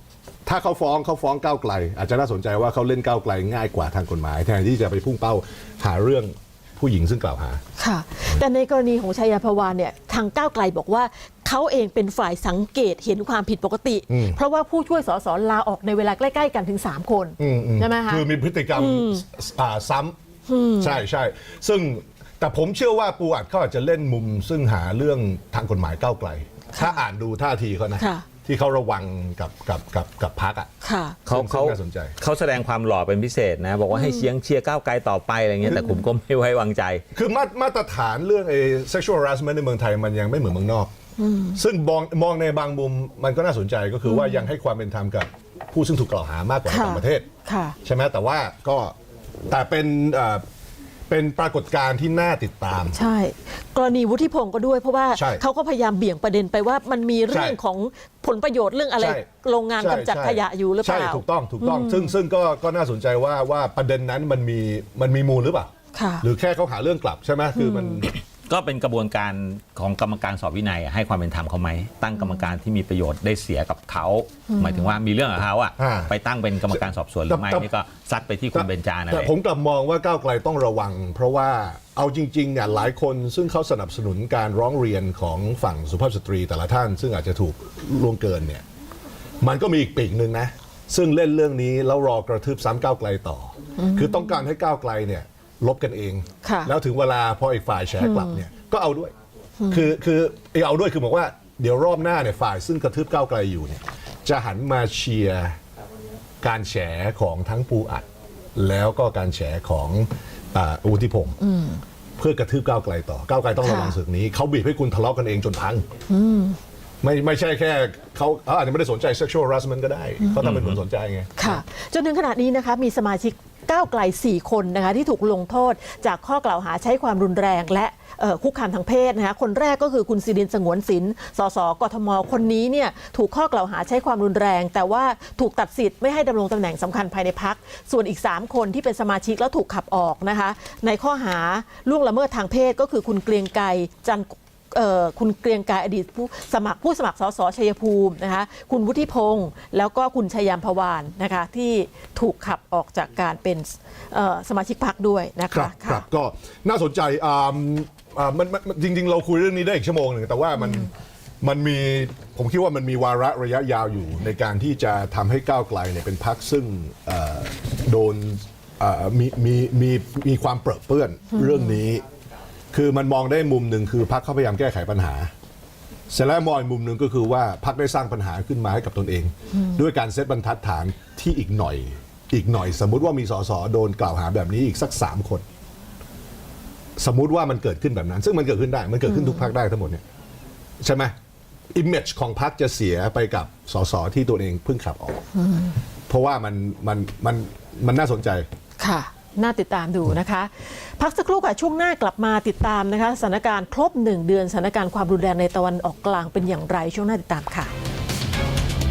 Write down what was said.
ถ้าเขาฟ้องเขาฟ้องก้าวไกล อาจจะน่าสนใจว่าเขาเล่นก้าวไกลง่ายกว่าทางกฎหมาย แทนที่จะไปพุ่งเป้าหาเรื่องผู้หญิงซึ่งกล่าวหา ค่ะ แต่ในกรณีของชัยพวานเนี่ยทางก้าวไกลบอกว่าเขาเองเป็นฝ่ายสังเกตเห็นความผิดปกติเพราะว่าผู้ช่วยสสลาออกในเวลาใกล้ ๆ กันถึง 3 คนอืมอืมใช่ไหมคะ คือมีพฤติกรรมอ่าซ้ำใช่ใช่ซึ่งแต่ผมเชื่อว่าปูอัดเขาอาจจะเล่นมุมซึ่งหาเรื่องทางกฎหมายก้าวไกล ถ้าอ่านดูท่าทีเขานะ ค่ะ ที่เขาระวังกับกับกับกับพักอะ ค่ะ เขาซึ่งเขาซึ่งน่าสนใจ เขาแสดงความหล่อเป็นพิเศษนะ บอกว่าให้เชียงเชียร์ก้าวไกลต่อไปอะไรเงี้ยแต่ผมก็ไม่ไว้วางใจ คือมามาตรฐานเรื่องไอ้ sexual harassment ในเมืองไทยมันยังไม่เหมือนเมืองนอก ซึ่งมองมองในบางมุมมันก็น่าสนใจก็คือว่ายังให้ความเป็นธรรมกับผู้ซึ่งถูกกล่าวหามากกว่าในค่ะ ต่างประเทศ ค่ะ ใช่ไหมแต่ว่าก็แต่เป็นเอ่อ เป็นปรากฏการณ์ที่น่าติดตาม ใช่ กรณีวุฒิพงศ์ก็ด้วยเพราะว่าใช่เขาก็พยายามเบี่ยงประเด็นไปว่ามันมีเรื่องใช่ของผลประโยชน์เรื่องอะไร ใช่ โรงงานใช่กำจัดใช่ขยะอยู่หรือเปล่า ใช่ถูกต้องถูกต้องซึ่งซึ่งก็ก็น่าสนใจว่าว่าประเด็นนั้นมันมีมันมีมูลหรือเปล่า ค่ะ หรือแค่เขาหาเรื่องกลับใช่ไหมคือมัน ก็เป็นกระบวนการของกรรมการสอบวินัยอะให้ความเป็นธรรมเขาไหมตั้งกรรมการที่มีประโยชน์ได้เสียกับเขาหมายถึงว่ามีเรื่องกับเขาอะอ่าไปตั้งเป็นกรรมการสอบสวนหรือไม่แต่ นี่ก็ซัดไปที่คุณเบญจานั่นแต่แหละผมกลับมองว่าก้าวไกลต้องระวัง เพราะว่าเอาจริงๆเนี่ยหลายคนซึ่งเขาสนับสนุนการร้องเรียนของฝั่งสุภาพสตรีแต่ละท่าน ซึ่งอาจจะถูกล่วงเกินเนี่ยมันก็มีอีกปีกหนึ่งนะ ซึ่งเล่นเรื่องนี้แล้วรอกระทืบซ้ำก้าวไกลต่ออคือต้องการให้ก้าวไกลเนี่ย ลบกันเอง ค่ะแล้วถึงเวลาพออีกฝ่ายแฉกลับเนี่ยก็เอาด้วย คือคือไอ้เอาด้วยคือบอกว่าเดี๋ยวรอบหน้าเนี่ยฝ่ายซึ่งกระทืบก้าวไกลอยู่เนี่ยจะหันมาเชียร์การแฉของทั้งปูอัด แล้วก็การแฉของอาอุทิพงศ์เพื่อกระทืบก้าวไกลต่อก้าวไกลต้องระวังค่ะ ศึกนี้เขาบีบให้คุณทะเลาะกันเองจนพัง ไม่ไม่ใช่แค่เขาเขาอาจจะไม่ได้สนใจ sexual harassment ก็ได้เขาทำเป็นคนสนใจไง ค่ะ จนถึงขณะนี้นะคะมีสมาชิก ก้าวไกล 4 คนนะคะที่ถูกลงโทษจากข้อกล่าวหาใช้ความรุนแรงและคุกคามทางเพศนะคะคนแรกก็คือคุณสิรินสงวนศิลป์สสกทม คนนี้เนี่ยถูกข้อกล่าวหาใช้ความรุนแรง แต่ว่าถูกตัดสิทธิ์ไม่ให้ดำรงตำแหน่งสำคัญภายในพัก ส่วนอีก 3 คนที่เป็นสมาชิกแล้วถูกขับออกนะคะในข้อหาล่วงละเมิดทางเพศก็คือคุณเกรียงไกรจัน คุณเกรียงไกรอดีตผู้สมัครผู้สมัครสสชัยภูมินะคะคุณวุฒิพงศ์แล้วก็คุณชยามพวานนะคะที่ถูกขับออกจากการเป็นเอ่อสมาชิกพรรคด้วยนะครัคะบครับก็น่าสนใจอ่าอ่ามันมันมันจริง ๆ เราคุยเรื่องนี้ได้อีกชั่วโมงหนึ่งแต่ว่ามันมันมีผมคิดว่ามันมีวาระระยะยาวอยู่ในการที่จะทำให้ก้าวไกลเนี่ยเป็นพรรคซึ่งเอ่อโดนเอ่อมีมีมีมีความเปรอะเปื้อนเรื่องนี้ คือมันมองได้มุมหนึ่งคือพรรคเขาพยายามแก้ไขปัญหา เสร็จแล้วมองอีกมุมหนึ่งก็คือว่าพรรคได้สร้างปัญหาขึ้นมาให้กับตนเอง ด้วยการเซตบรรทัดฐานที่อีกหน่อย อีกหน่อย สมมุติว่ามีสสโดนกล่าวหาแบบนี้อีกสักสามคน สมมุติว่ามันเกิดขึ้นแบบนั้น ซึ่งมันเกิดขึ้นได้มันเกิดขึ้นทุกพรรคได้ทั้งหมดเนี่ยใช่ไหมอิมเมจของพรรคจะเสียไปกับสสที่ตัวเองเพิ่งขับออก เพราะว่ามันมันมันมันน่าสนใจค่ะ น่าติดตามดูนะคะ พักสักครู่ค่ะช่วงหน้ากลับมาติดตามนะคะสถานการณ์ครบ1เดือนสถานการณ์ความรุนแรงในตะวันออกกลางเป็นอย่างไรช่วงหน้าติดตามค่ะ